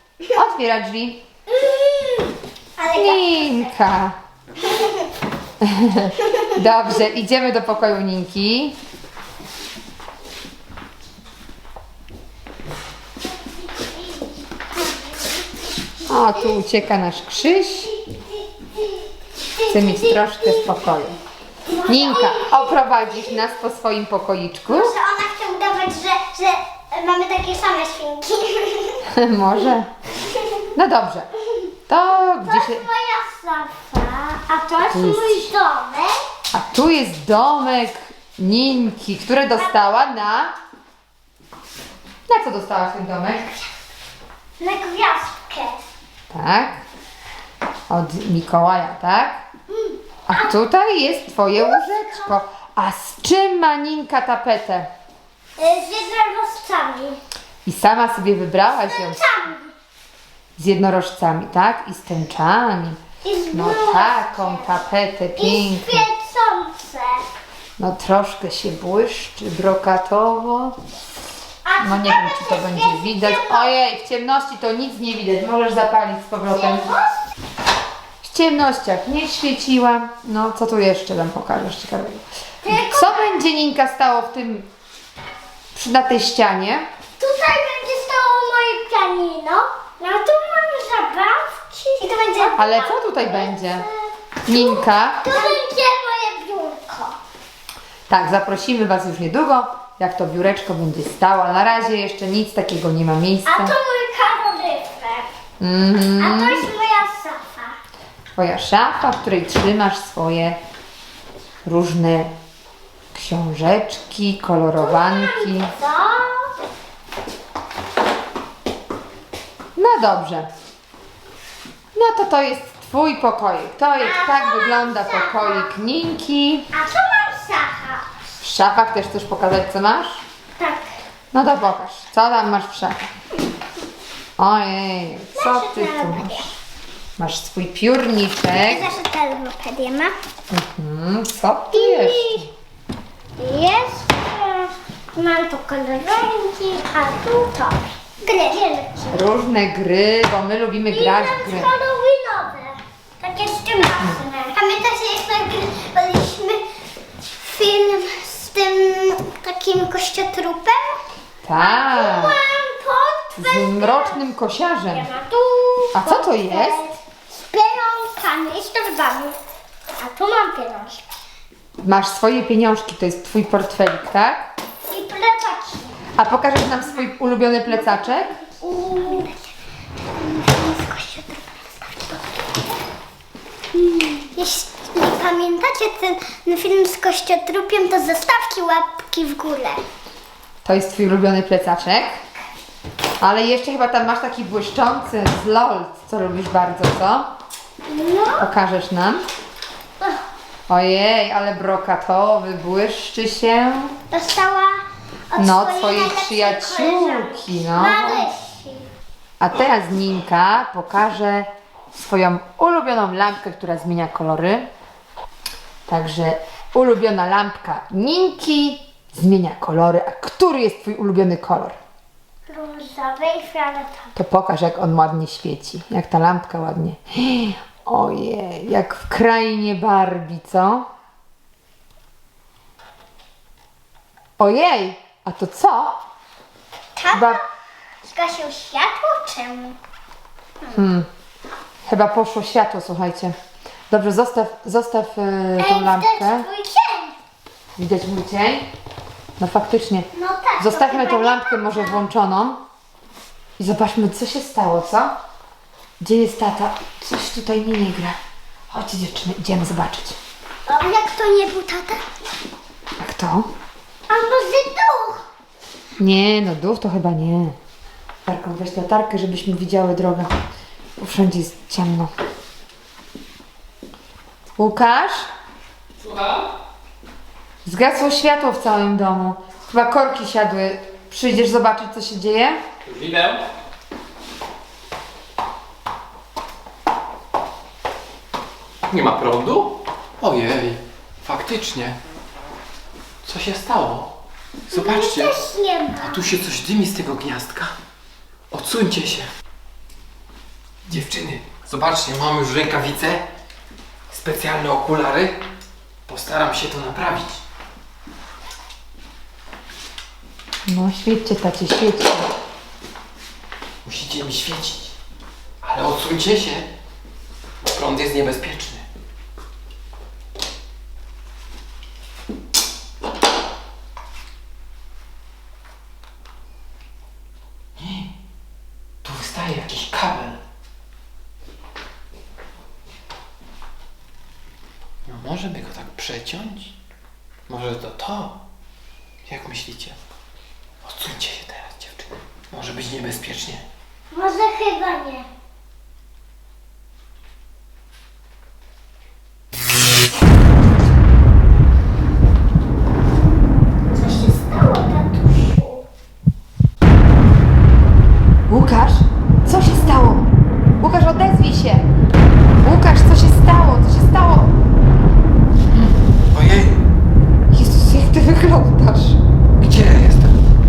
otwiera drzwi. Ale. Ninka. Dobrze, idziemy do pokoju Ninki. O, tu ucieka nasz Krzyś. Chce mieć troszkę spokoju. Ninka, oprowadzisz nas po swoim pokoiczku? Może ona chce udawać, że, że mamy takie same świnki. Może. No dobrze. To gdzie To się... jest moja safa, a to jest Tu jest- mój domek. A tu jest domek Ninki, które dostała na... Na co dostałaś ten domek? Na gwiazdkę. Tak. Od Mikołaja, tak? A tutaj jest twoje łóżeczko. A z czym ma Ninka tapetę? Y, Z jednorożcami. I sama sobie wybrałaś ją z jednorożcami, tak? I z tęczami. I z No taką tapetę I piękną. świecące. No troszkę się błyszczy brokatowo. A No nie wiem, czy to będzie widać. Ojej, w ciemności to nic nie widać. Możesz zapalić z powrotem. W ciemnościach nie świeciła. No, co tu jeszcze nam pokażesz ciekawego? Co będzie Ninka stało w tym, przy, na tej ścianie? Tutaj będzie stało moje pianino. No tu mam zabawki. I to będzie... Ale co tutaj będzie? Ninka. Tu będzie moje biurko. Tak, zaprosimy Was już niedługo, jak to biureczko będzie stało. Na razie jeszcze nic takiego nie ma miejsca. A to mój kaloryfer. Mhm. A to jest moja safa. Twoja szafa, w której trzymasz swoje różne książeczki, kolorowanki. Co? No dobrze. No to to jest Twój pokoik. To jest, tak wygląda pokoik Ninki. A co mam sacha? W szafach też chcesz pokazać, co masz? Tak. No to pokaż, co tam masz w szafach. Ojej, co ty tu masz? Masz swój piórniczek. Zaszyta logopedię ma. Mhm, co tu jeszcze? Jest. e, Mam tu kolorynki, a tu to. Gry. Różne gry, bo my lubimy grać w gry. halloweenowe. Takie sztywne. Pamiętacie jak nagrywaliśmy film z tym takim kościotrupem? Tak, Mam z mrocznym kosiarzem. A tu. A co to jest? Z pieniążkami i z torbami. A tu mam pieniążki. Masz swoje pieniążki, to jest twój portfelik, tak? A pokażesz nam swój ulubiony plecaczek? Jeśli pamiętacie ten film z kościotrupiem, to zostawcie łapki w górę. To jest twój ulubiony plecaczek. Ale jeszcze chyba tam masz taki błyszczący z LOL, co lubisz bardzo, co? No. Pokażesz nam? Ojej, ale brokatowy, błyszczy się. Dostała od No, swojej twojej najlepszej przyjaciółki, no. Marysi. A teraz Ninka pokaże swoją ulubioną lampkę, która zmienia kolory. Także ulubiona lampka Ninki zmienia kolory. A który jest twój ulubiony kolor? Różowy i fioletowy. To pokaż, jak on ładnie świeci. Jak ta lampka ładnie. Ojej, jak w krainie Barbie, co? Ojej, a to co? Chyba, Tata zgasił światło? Czemu? chyba poszło światło, słuchajcie. Dobrze, zostaw, zostaw e, tą lampkę. widać twój cień. Widać mój cień? No faktycznie. No tak. Zostawmy tą lampkę może włączoną i zobaczmy, co się stało, co? Gdzie jest tata? Coś tutaj mi nie gra. Chodźcie dziewczyny, idziemy zobaczyć. A jak to nie był tata? A kto? A może duch? Nie, no duch to chyba nie. Darką, weź latarkę, żebyśmy widziały drogę. Bo wszędzie jest ciemno. Łukasz? Słucham? Zgasło światło w całym domu. Chyba korki siadły przyjdziesz zobaczyć, co się dzieje? Już idę. Nie ma prądu? Ojej, faktycznie. Co się stało? Zobaczcie, Też nie ma. tu się coś dymi z tego gniazdka. Odsuńcie się. Dziewczyny, zobaczcie, mam już rękawice, specjalne okulary. Postaram się to naprawić. No, świećcie, tacie, świećcie. Musicie mi świecić. Ale odsuńcie się, bo prąd jest niebezpieczny. Nie, tu wystaje jakiś kabel. Może by go tak przeciąć? Może to to? Jak myślicie? Odsuńcie się teraz, dziewczyny. Może być niebezpiecznie. Może chyba nie. Co się stało, tatusiu? Łukasz, co się stało? Łukasz, odezwij się. Łukasz, co się stało? Co się stało? Ojej, Jezus, jak ty wyglądasz? gdzie ja jestem?